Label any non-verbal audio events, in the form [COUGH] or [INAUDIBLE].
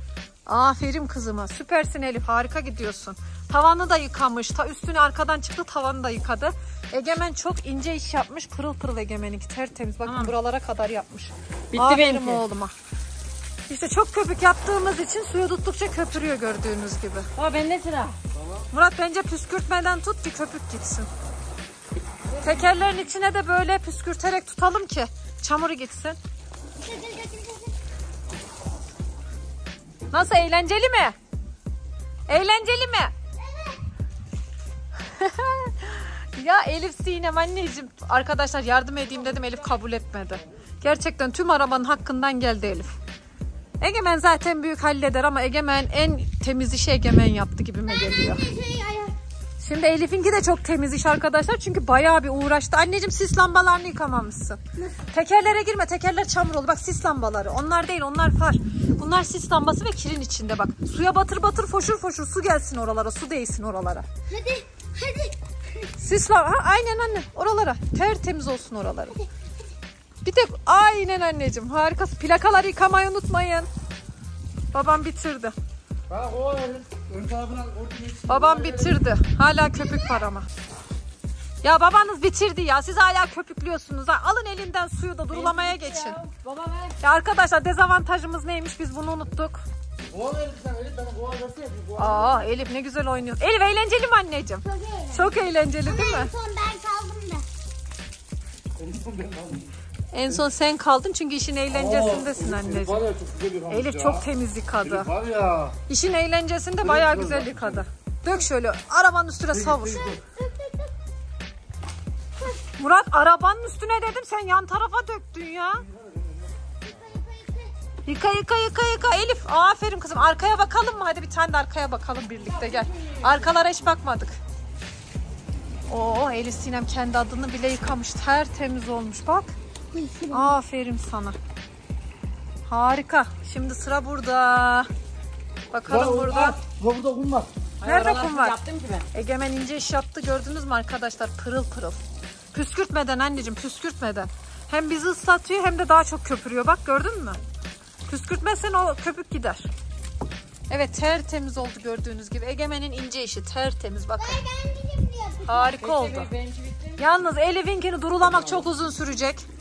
Aferin kızıma. Süpersin Elif. Harika gidiyorsun. Tavanı da yıkamış. Ta üstüne arkadan çıktı tavanı da yıkadı. Egemen çok ince iş yapmış. Pırıl pırıl Egemen'inki tertemiz. Bakın Tamam. buralara kadar yapmış. Bitti Aferin benimki. oğluma. İşte çok köpük yaptığımız için suyu tuttukça köpürüyor gördüğünüz gibi. Baba bende sıra. Murat bence püskürtmeden tut ki köpük gitsin. Tekerlerin içine de böyle püskürterek tutalım ki çamuru gitsin. Nasıl eğlenceli mi? Eğlenceli mi? [LAUGHS] ya Elif Sinem anneciğim arkadaşlar yardım edeyim dedim Elif kabul etmedi. Gerçekten tüm arabanın hakkından geldi Elif. Egemen zaten büyük halleder ama Egemen en temiz işi Egemen yaptı gibime geliyor. Şey. Şimdi Elif'inki de çok temiz iş arkadaşlar. Çünkü bayağı bir uğraştı. Anneciğim sis lambalarını yıkamamışsın. Tekerlere girme. Tekerler çamur oldu. Bak sis lambaları. Onlar değil onlar far. Bunlar sis lambası ve kirin içinde bak. Suya batır batır foşur foşur su gelsin oralara. Su değsin oralara. Hadi. Hadi. Sis lamba. Ha, aynen anne. Oralara. Tertemiz olsun oraları. Bir tek aynen anneciğim. Harikası. Plakaları yıkamayı unutmayın. Babam bitirdi. Ön tarafına hortum yetişsin. Babam bitirdi. Hala köpük var ama. Ya babanız bitirdi ya. Siz hala köpüklüyorsunuz. Ha. Alın elinden suyu da durulamaya geçin. Baba ver. Ya arkadaşlar dezavantajımız neymiş biz bunu unuttuk. Sen Elif bana. Aa Elif ne güzel oynuyor. Elif eğlenceli mi anneciğim? Çok eğlenceli. Çok eğlenceli değil En mi? son ben kaldım da. Elif'im ben aldım. En son sen kaldın çünkü işin eğlencesindesin Aa, anneciğim. var ya çok güzel yıkamış Elif ya. çok temiz yıkadı. Elif var ya. İşin eğlencesinde bayağı güzel güzel yıkadı. Dök şöyle arabanın üstüne savur. Murat arabanın üstüne dedim sen yan tarafa döktün ya. Yıka yıka yıka yıka Elif. Aferin kızım. Arkaya bakalım mı? Hadi bir tane de arkaya bakalım birlikte gel. Arkalara hiç bakmadık. Oo Elif Sinem kendi adını bile yıkamış. Tertemiz olmuş bak. Aferin sana. Harika. Şimdi sıra burada. Bakalım burada. Burada kum var. Nerede kum var? Yaptım ki ben. Egemen ince iş yaptı gördünüz mü arkadaşlar pırıl pırıl. Püskürtmeden anneciğim püskürtmeden. Hem bizi ıslatıyor hem de daha çok köpürüyor bak gördün mü? Püskürtmezsen o köpük gider. Evet tertemiz oldu gördüğünüz gibi. Egemen'in ince işi tertemiz bakın. Harika oldu. Yalnız Elif'inkini durulamak çok uzun sürecek.